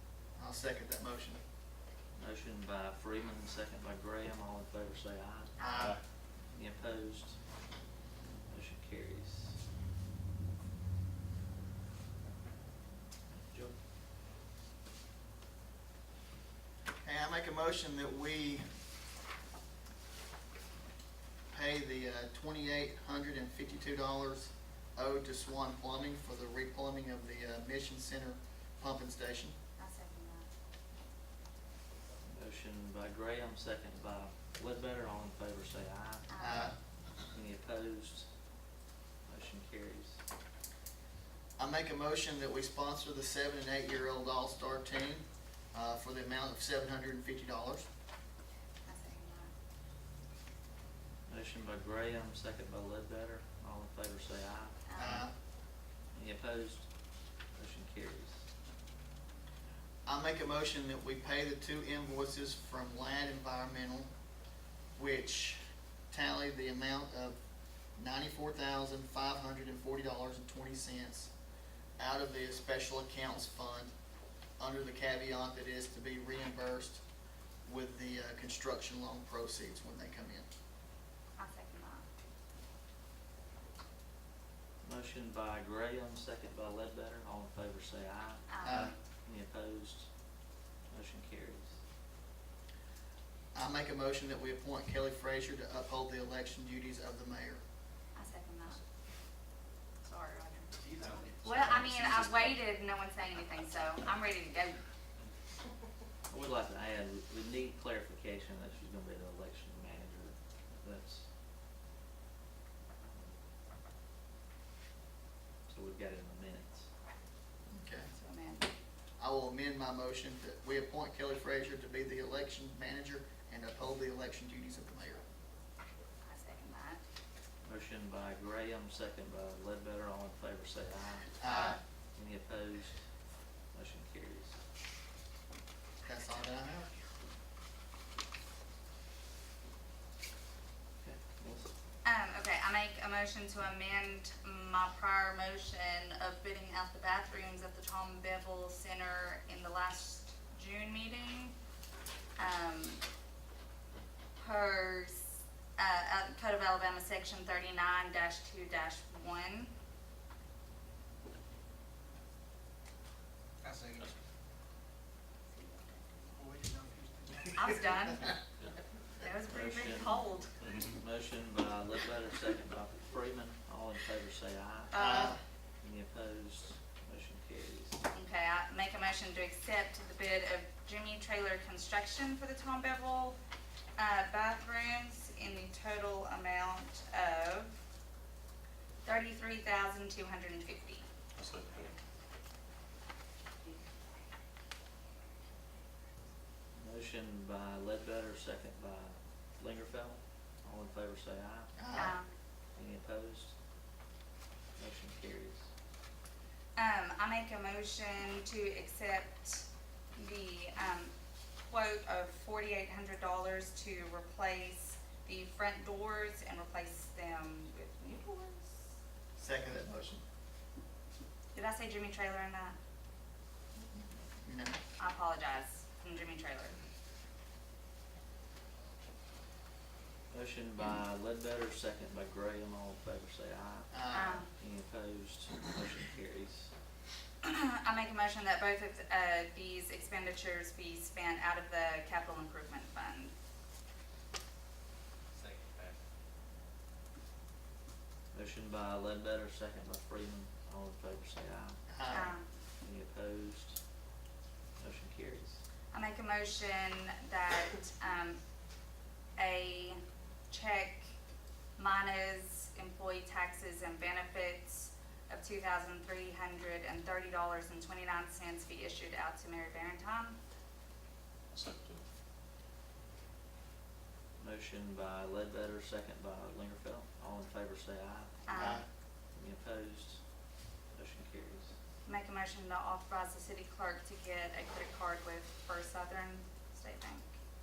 I'll second that motion. Motion by Freeman, second by Graham, all in favor say aye. Aye. Any opposed? Motion carries. Joe? And I make a motion that we pay the uh, twenty-eight hundred and fifty-two dollars owed to Swan Plumbing for the replumbing of the uh, Mission Center pumping station. I second that. Motion by Graham, second by Ledbetter, all in favor say aye. Uh, Any opposed? Motion carries. I make a motion that we sponsor the seven and eight-year-old All-Star team uh, for the amount of seven hundred and fifty dollars. I second that. Motion by Graham, second by Ledbetter, all in favor say aye. Uh, Any opposed? Motion carries. I make a motion that we pay the two invoices from Lad Environmental, which tally the amount of ninety-four thousand, five hundred and forty dollars and twenty cents out of the special accounts fund, under the caveat that is to be reimbursed with the, uh, construction loan proceeds when they come in. I second that. Motion by Graham, second by Ledbetter, all in favor say aye. Uh, Any opposed? Motion carries. I make a motion that we appoint Kelly Frazier to uphold the election duties of the mayor. I second that. Sorry, Roger. He's on it. Well, I mean, I waited, no one said anything, so I'm ready to go. I would like to add, we we need clarification that she's gonna be the election manager. That's. So we've got it in the minutes. Okay. So, man, I will amend my motion that we appoint Kelly Frazier to be the election manager and uphold the election duties of the mayor. I second that. Motion by Graham, second by Ledbetter, all in favor say aye. Uh, Any opposed? Motion carries. That's all that I have. Okay, Melissa? Um, okay, I make a motion to amend my prior motion of bidding out the bathrooms at the Tom Bevel Center in the last June meeting. Um, per, s- uh, uh, Code of Alabama, section thirty-nine two one. I second it. Boy, you know who's the- I was done. That was pretty, pretty Motion. cold. Motion by Ledbetter, second by Freeman, all in favor say aye. Uh, Any opposed? Motion carries. Okay, I make a motion to accept the bid of Jimmy Trailer Construction for the Tom Bevel, uh, bathrooms in the total amount of thirty-three thousand two hundred and fifty. I second that. Motion by Ledbetter, second by Lingerfeld. All in favor say aye. Uh, Um, Any opposed? Motion carries. Um, I make a motion to accept the, um, quote of forty-eight hundred dollars to replace the front doors and replace them with new doors. Second that motion. Did I say Jimmy Trailer in that? No. I apologize, from Jimmy Trailer. Motion by Ledbetter, second by Graham. All in favor say aye. Uh, Um, Any opposed? Motion carries. I make a motion that both of, uh, these expenditures be spent out of the capital improvement fund. Motion by Ledbetter, second by Freeman. All in favor say aye. uh, Um, Any opposed? Motion carries. I make a motion that, um, a check minus employee taxes and benefits of two thousand three hundred and thirty dollars and twenty-nine cents be issued out to Mary Barrington. I second that. Motion by Ledbetter, second by Lingerfeld. All in favor say aye. uh, Um, Any opposed? Motion carries. make a motion to authorize the city clerk to get a credit card with First Southern State Bank. I